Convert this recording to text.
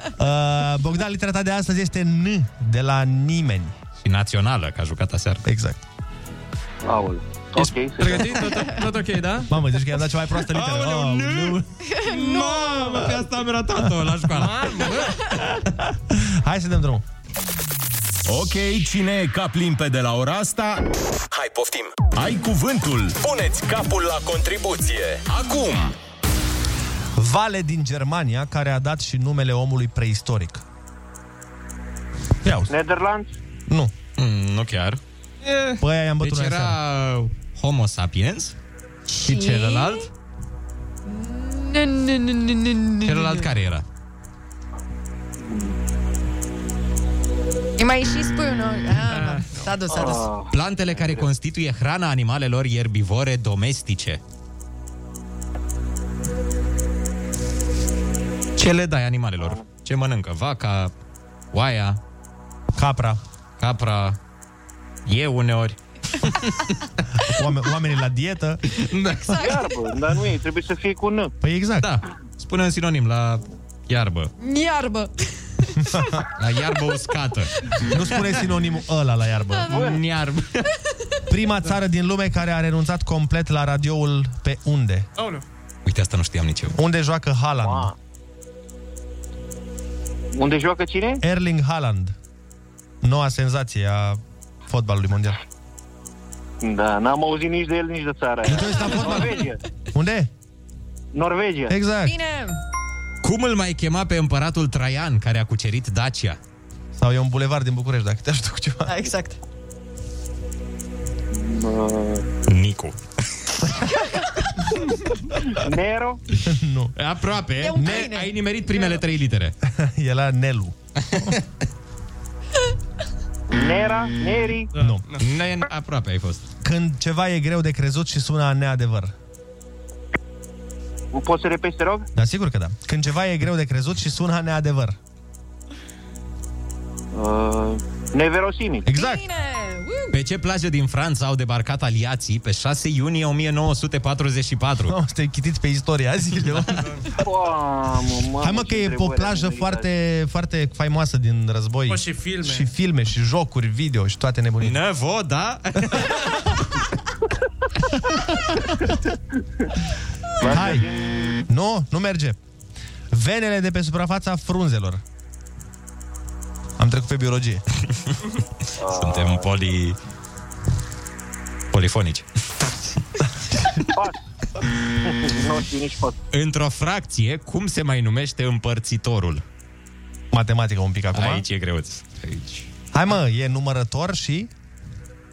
uh, Bogdan, litera ta de astăzi este N, de la nimeni. Și națională, că a jucat aseară. Exact. Aul. Ok, Pregătit? Tot, tot ok, da? Mamă, zici că i-am dat cea mai proastă literă. Aoleu, nu! Mamă, pe asta am ratat-o la școală. Hai să dăm drumul. Ok, cine e cap limpede la ora asta? Hai, poftim! Ai cuvântul! Puneți capul la contribuție! Acum! Vale din Germania, care a dat și numele omului preistoric. Ia uzi. Netherlands? Nu. Mm, nu chiar. Păi aia am bătut deci noi era Homo sapiens și Și? celălalt? Nu, nu, nu, nu, nu, nu, Celălalt nu. care era? Îi mai și spui un ah, S-a dus, s-a dus. Plantele care constituie hrana animalelor ierbivore domestice. Ce le dai animalelor? Ce mănâncă? Vaca, oaia, capra, capra, eu uneori. Oameni, oamenii la dietă. Da. Iarbă, dar nu e, trebuie să fie cu N. Păi exact. Da. Spune un sinonim la iarbă. e? Iarbă. La iarbă uscată. Nu spune sinonimul ăla la iarbă. da, Iarbă. Prima țară din lume care a renunțat complet la radioul pe unde? Oh, nu. Uite, asta nu știam nici eu. Unde joacă Haaland? Wow. Unde joacă cine? Erling Haaland. Noua senzație a fotbalului mondial. Da, n-am auzit nici de el, nici de țara aia. Norvegia. Unde? Norvegia. Exact. Bine. Cum îl mai chema pe împăratul Traian, care a cucerit Dacia? Sau e un bulevard din București, dacă te ajută cu ceva. Da, exact. Nicu. Nero? nu. Aproape. E un Ne- câine. ai nimerit primele trei litere. e la Nelu. Nera? Neri? Nu. Da, Ne- aproape ai fost. Când ceva e greu de crezut și sună a neadevăr. Poți să repeți, te rog? Da, sigur că da. Când ceva e greu de crezut și sună a neadevăr. Uh, neverosimil. Exact. Pe ce plajă din Franța au debarcat aliații pe 6 iunie 1944? Oh, suntem chitiți pe istoria Da, zilei. Hai mă că e o plajă foarte, foarte faimoasă din război. Bă, și filme. Și filme, și jocuri, video și toate nebunii. Nevo, da? Hai! Nu, nu merge. Venele de pe suprafața frunzelor. Am trecut pe biologie. Suntem poli... polifonici. Nu știu nici pot. Într-o fracție, cum se mai numește împărțitorul? Matematică un pic acum. Aici e greu. Aici. Hai mă, e numărător și...